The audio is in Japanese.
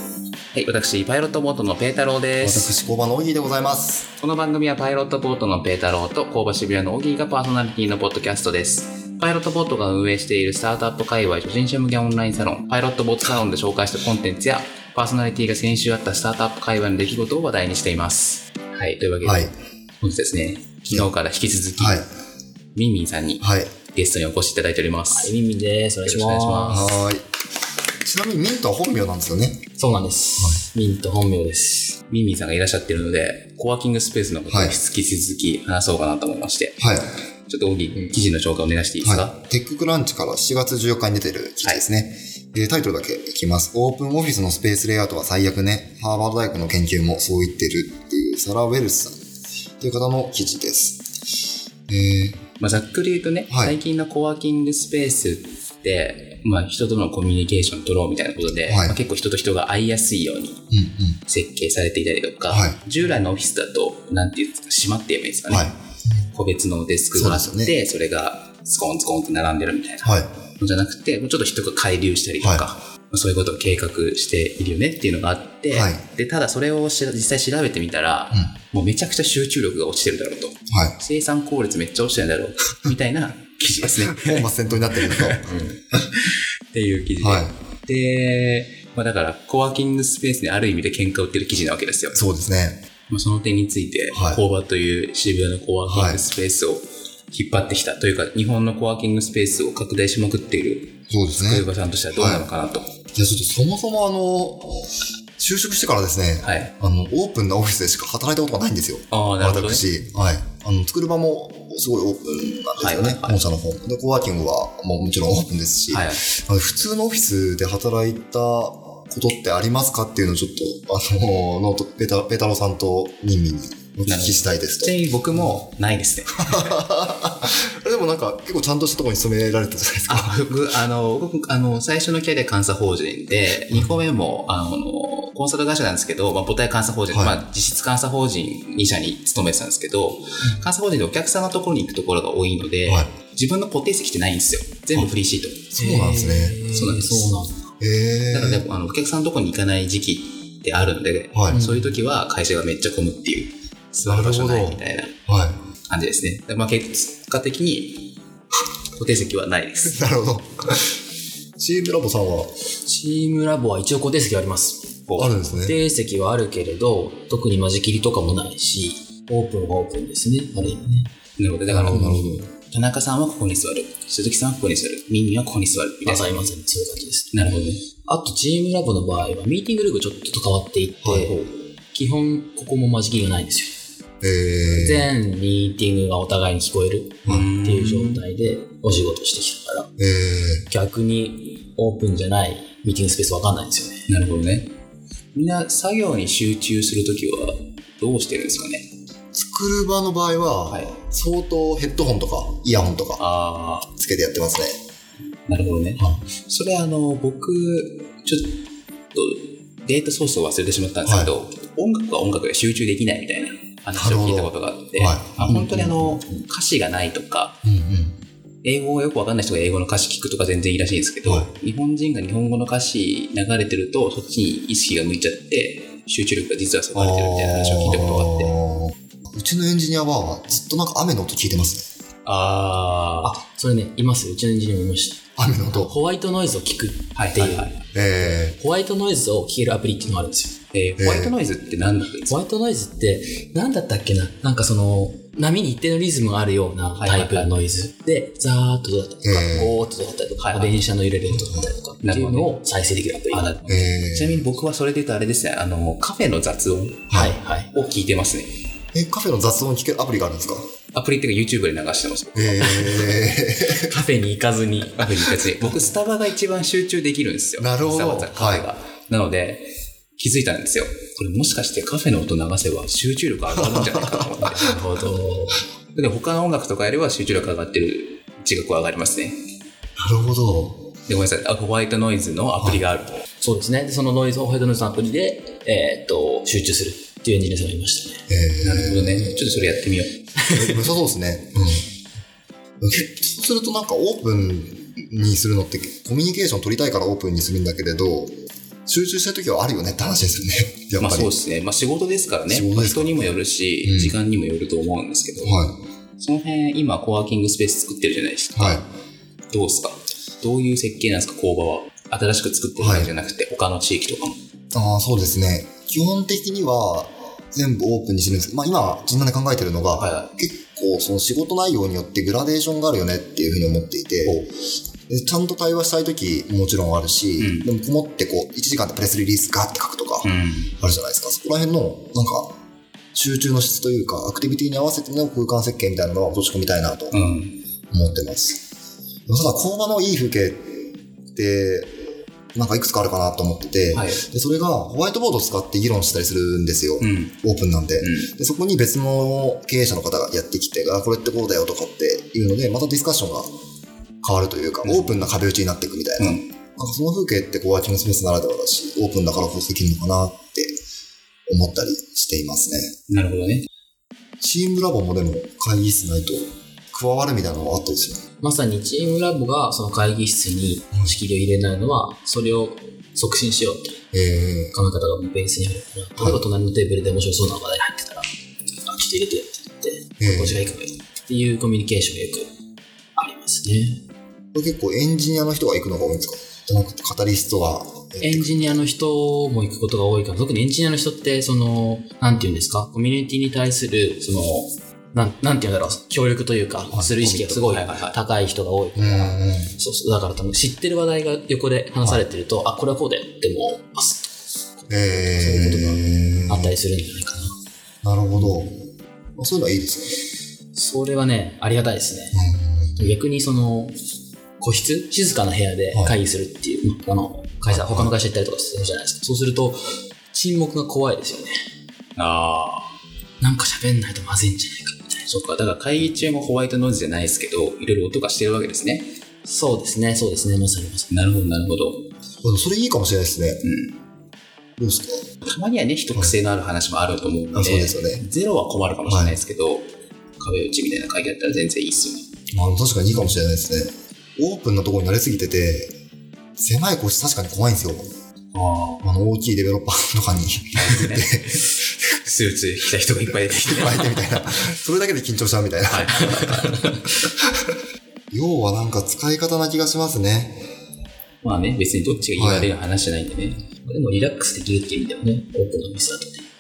はい、私、パイロットボートのペータローです。私工場のオギーでございますこの番組はパイロットボートのペータローと工場渋谷のオギーがパーソナリティのポッドキャストです。パイロットボートが運営しているスタートアップ界隈初心者向けオンラインサロン、パイロットボートサロンで紹介したコンテンツや、パーソナリティが先週あったスタートアップ界隈の出来事を話題にしています。はい、というわけで、はい本日ですね、昨日から引き続き、はいミンミンさんにはいゲストにお越しいただいております。ミンミンです。お願いします。よろしくお願いしまはーいちなみにミントは本名なんですよねそうなんです。ミント本名です。ミンミンさんがいらっしゃってるので、コワーキングスペースのことをはい引き続き話そうかなと思いまして、はいちょっとオギー、記事の紹介お願いしていいですか、はい、テッククランチから7月14日に出てる記事ですね、えータイトルだけいきますオープンオフィスのスペースレイアウトは最悪ねハーバード大学の研究もそう言ってるっていうサラ・ウェルスさんという方の記事ですえーまあ、ざっくり言うとね、はい最近のコワーキングスペースって、まあ、人とのコミュニケーション取ろうみたいなことで、はいまあ、結構人と人が会いやすいようにうん設計されていたりとか、はい従来のオフィスだと、なんていうんですか、閉まって言えばいいんですかうんね。はい個別のデスクがあって、そうそ,、ですよれがスコーンスコーンって並んでるみたいなはいのじゃなくて、もうちょっと人が介入したりとか、はまあそういうことを計画しているよねっていうのがあって、はいでただそれをし実際調べてみたら、うんもうめちゃくちゃ集中力が落ちてるだろうと。はい生産効率めっちゃ落ちてるんだろ うみたいな記事ですね。まあ先頭になってるのとっていう記事で。はいで、まあ、だから、コワーキングスペースにある意味で喧嘩を売ってる記事なわけですよ。そうですねまあ、その点について、はい工場という渋谷のコワーキングスペースを引っ張ってきた、というか、日本のコワーキングスペースを拡大しまくっているそうです工ね場さんとしてはどうなのかなと。いや、ちょっとそもそもあの、就職してからですね、はい。あの、オープンなオフィスでしか働いたことがないんですよ。ああ、なるほど、ね。私、はい。あの、作る場もすごいオープンなんですよね。はいはいはい本社の方も。で、コワーキングはもうもちろんオープンですし、はい。あの普通のオフィスで働いたことってありますかっていうのをちょっと、あの、ノート、ペタ、ペタロさんとニンミンにお聞きしたいですちなみに僕もないです ね。と。 でもなんか、結構ちゃんとしたところに勤められたじゃないですか。あ僕、あの、僕、あの、最初のキャリア監査法人で、2個目も、あの、コンサル会社なんですけど、まあ、母体監査法人、はいまあ、実質監査法人2社に勤めてたんですけど、監査法人でお客さんのところに行くところが多いので、はい自分の固定席ってないんですよ。全部フリーシート。そうなんですね。へーそうなんですそうなんだえなので、ー。あの、お客さんのところに行かない時期ってあるので、はいそういう時は会社がめっちゃ混むっていう、座る場所ななるいほどみたいなはい。感じですね。でまあ、結果的に、固定席はないです。なるほど。チームラボさんは、チームラボは一応固定席あります。あるんですね固定席はあるけれど、特に間仕切りとかもないし、オープンはオープンですね。ある意味ね。なので、だから、なるほど田中さんはここに座る、鈴木さんはここに座る、ミニはここに座る、みたまいなさ。にまさにそういう感じです。なるほどね。あと、チームラボの場合は、ミーティングルームちょっと変わっていって、はい基本、ここも間仕切りがないんですよ。えー、全ミーティングがお互いに聞こえるっていう状態でお仕事してきたから、えー、逆にオープンじゃないミーティングスペースわかんないんですよね。なるほどね。みんな作業に集中するときはどうしてるんですかね作る場の場合は、はい相当ヘッドホンとかイヤホンとかああ、つけてやってますね。なるほどねは。それあの、僕、ちょっとデータソースを忘れてしまったんですけど、音楽は音楽で集中できないみたいな話を聞いたことがあって、なるほどはいまあ、本当にあの、歌詞がないとか、うん英語がよくわかんない人が英語の歌詞聞くとか全然いいらしいんですけど、は日本人が日本語の歌詞流れてるとそっちに意識が向いちゃって集中力が実はそがれてるみたいな話を聞いたことがあってうちのエンジニアはずっとなんか雨の音聞いてますね。ああ、それね、いますよ。うちのエンジニアもいまし雨のた。音。ホワイトノイズを聞くって、はいいうはいはいえホワイトノイズを聞けるアプリっていうのがあるんですよ。えーホワイトノイズって何なんですか、ホワイトノイズって、何だったっけななんかその、波に一定のリズムがあるようなタイプのノイズで、ザーっとだったりとえか、ーゴーっとだったりとはいか、はい電車の揺れる音だったりとかっていうのを再生できるアプリ。あはなるほー、どえー、ちなみに僕はそれで言うとあれですねあのカフェの雑音い、はい。を聞いてますねえ、カフェの雑音聞けるアプリがあるんですかアプリっていうか YouTube で流してますえー、カフェに行かずに。カフェに行かずに 僕スタバが一番集中できるんですよなるほどスタバとかカフェが、なので気づいたんですよこれもしかしてカフェの音流せば集中力上がるんじゃないかと思ってなるほど。 で他の音楽とかよりは集中力上がってる自覚は上がりますね。 なるほど。で、ごめんなさい。あホワイトノイズのアプリがあると。そうですね。で、そのノイズ、ホワイトノイズのアプリで、えーっと、集中するっていうエンジニアさんがいましたね。えなるほどね。ちょっとそれやってみよう。 ー、良さそうですね。うん。結構そうするとなんかオープンにするのって、コミュニケーション取りたいからオープンにするんだけれど、集中したい時はあるよねって話ですよね。 やっまあぱそうり。ですね。まあ仕事ですからね。仕事まあですか人らにもよるし、うん時間にもよると思うんですけど、その辺今コワーキングスペース作ってるじゃないですか。はい。はい。どうですかどういう設計なんですか工場は。新しく作ってるわけじゃなくて、他の地域とかも。ああ、そうですね。基本的には、全部オープンにしてるんですけど、まあ今、みんなで考えてるのが、は結構その仕事内容によってグラデーションがあるよねっていうふうに思っていて、でちゃんと対話したい時ももちろんあるし、うでもこもってこう、1時間でプレスリリースガーって書くとか、うん。あるじゃないですか。そこら辺の、なんか、集中の質というか、アクティビティに合わせての空間設計みたいなのは落とし込みたいなとうん。思ってます。でもただ、工場のいい風景って、なんかいくつかあるかなと思ってて、はい。でそれがホワイトボードを使って議論したりするんですよ、うん。オープンなんで,、うで。そこに別の経営者の方がやってきて、あ、これってこうだよとかっていうので、またディスカッションが変わるというか、うんオープンな壁打ちになっていくみたいな。うん。なんかその風景ってこうワーキングスペースならではだし、オープンだからこそできるのかなって思ったりしていますね。なるほどね。チームラボもでも会議室ないと加わるみたいなのはあったですよね。まさにチームラボがその会議室に仕切りを入れないのは、それを促進しようっていうえ考え方がもうベースにあるから、はい例えば隣のテーブルで面白そうな話題入ってたら、あ、ちょっと入れてよってえ言えって、こっちがいいかもいいっていうコミュニケーションがよくありますね。これ結構エンジニアの人が行くのが多いんですかじゃなくてカタリストがやってエンジニアの人も行くことが多いから、特にエンジニアの人って、その、なんていうんですか、コミュニティに対する、その、なん、なんていうんだろう、協力というか、する意識がすごいはいはいはい高い人が多いかうんら、うん。そうそう、だから多分知ってる話題が横で話されてると、あ、これはこうだよってもう、パスッとえあったりするんじゃないかな。なるほど。そういうのはいいですそれはね、ありがたいですね。よね。逆にその、個室静かな部屋で会議するっていう、あの、会社、他の会社行ったりとかするじゃないですか。そうすると、沈黙が怖いですよね。ああ。なんか喋んないとまずいんじゃないかみたいな。そっか。だから会議中もホワイトノイズじゃないですけど、いろいろ音がしてるわけですね。そうですね、そうですね、まさにまさに。なるほど、なるほど。うん。でもそれいいかもしれないですね。うん。どうですかたまにはね、人癖のある話もあると思うのあで、そうですよねゼロは困るかもしれないですけど、壁打ちみたいな会議だったら全然いいっすよね。まあ、確かにいいかもしれないですね。オープンなところに慣れすぎてて、狭い個室確かに怖いんですよ。ああの、大きいデベロッパーとかに あ、ね。スーツ着た人がいっぱい出て きて。入ってみたいな。それだけで緊張しちゃうみたいな。はい。要はなんか使い方な気がしますね。まあね、別にどっちが言われる話じゃないんでね。でもリラックスできるっていう意味でもね、多くのミスだとね、